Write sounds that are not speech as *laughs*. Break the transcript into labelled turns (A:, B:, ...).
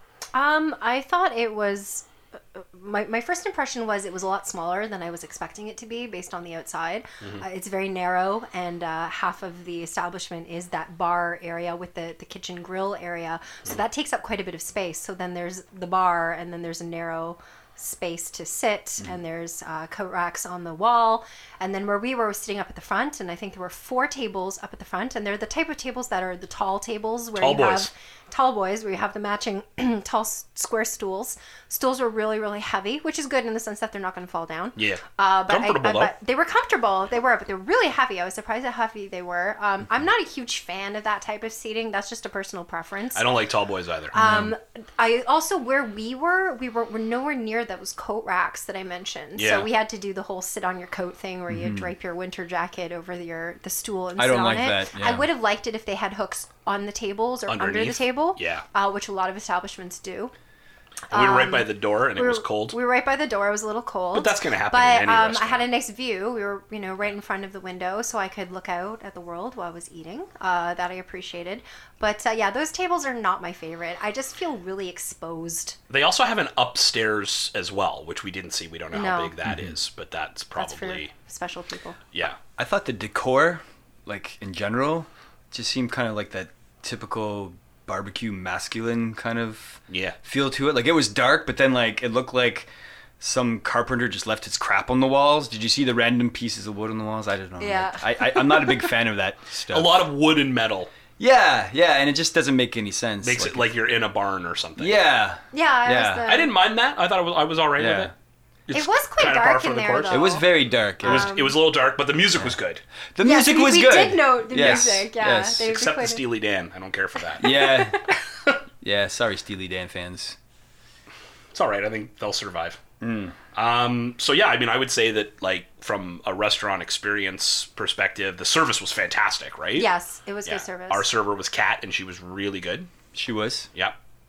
A: Um, I thought it was. uh, My, my first impression was it was a lot smaller than I was expecting it to be based on the outside.
B: Mm-hmm.
A: Uh, it's very narrow, and uh, half of the establishment is that bar area with the, the kitchen grill area. So that takes up quite a bit of space. So then there's the bar, and then there's a narrow space to sit,
B: Mm-hmm.
A: and there's uh, coat racks on the wall. And then where we were was sitting up at the front, and I think there were four tables up at the front, and they're the type of tables that are the tall tables where
B: Tall
A: you
B: boys.
A: have tall boys where you have the matching *clears throat* tall s- square stools. Stools were really, really heavy, which is good in the sense that they're not going to fall down.
B: Yeah.
A: Uh, but I-
B: Comfortable,
A: I,
B: though.
A: but they were comfortable. They were, but they're really heavy. I was surprised how heavy they were. Um, I'm not a huge fan of that type of seating. That's just a personal preference.
B: I don't like tall boys either.
A: Um, I also where we were, we were, were nowhere near those coat racks that I mentioned.
B: Yeah. Mm-hmm.
A: So we had to do the whole sit on your coat thing, where you drape your winter jacket over the, your the stool and
C: I
A: sit
C: don't
A: on
C: like
A: it.
C: that, yeah.
A: I would have liked it if they had hooks on the tables or under the
B: Underneath,
A: table.
B: yeah.
A: uh, which a lot of establishments do.
B: we were right by the door, and it
A: We
B: was
A: um, were-
B: cold.
A: We were right by the door. It was a little cold.
B: But that's gonna happen
A: But um,
B: in any
A: I
B: restaurant.
A: had a nice view. We were, you know, right in front of the window, so I could look out at the world while I was eating. Uh, that I appreciated. But uh, yeah, those tables are not my favorite. I just feel really exposed.
B: They also have an upstairs as well, which we didn't see. We don't know how
A: No.
B: big that is, but
A: That's
B: that's probably
A: for special people.
B: yeah.
C: I thought the decor, like in general, just seemed kind of like that typical barbecue masculine kind of
B: Yeah.
C: feel to it. Like it was dark, but then like it looked like some carpenter just left his crap on the walls. Did you see the random pieces of wood on the walls? I don't know.
A: Yeah.
C: I, I, I'm not a big fan of that stuff.
B: *laughs* A lot of wood and metal
C: Yeah, yeah, and it just doesn't make any sense.
B: makes it like you're in a barn or something.
C: yeah.
A: Yeah, I
C: Yeah.
A: was the,
B: I didn't mind that. I thought I was, I was all right
C: Yeah.
B: with it. It's
A: It was quite
B: kinda par
A: dark
B: for
A: in
B: the
A: there,
B: course.
A: though.
C: It was very dark. It was
B: It was a little dark, but the music was good.
C: the
A: Oh. Um, Yeah,
C: music
A: we,
C: was
A: we
C: good.
A: did note the
C: Yes,
A: music. Yeah,
C: yes.
A: they- they
B: Except the
A: played-
B: Steely Dan. I don't care for that.
A: *laughs*
C: Yeah. yeah, sorry Steely Dan fans.
B: it's all right. I think they'll survive. Um, so yeah, I mean, I would say that like from a restaurant experience perspective, the service was fantastic, right?
A: Yes, it was
B: Yeah.
A: good service.
B: Our server was Kat, and she was really good.
C: She was.
B: Yep.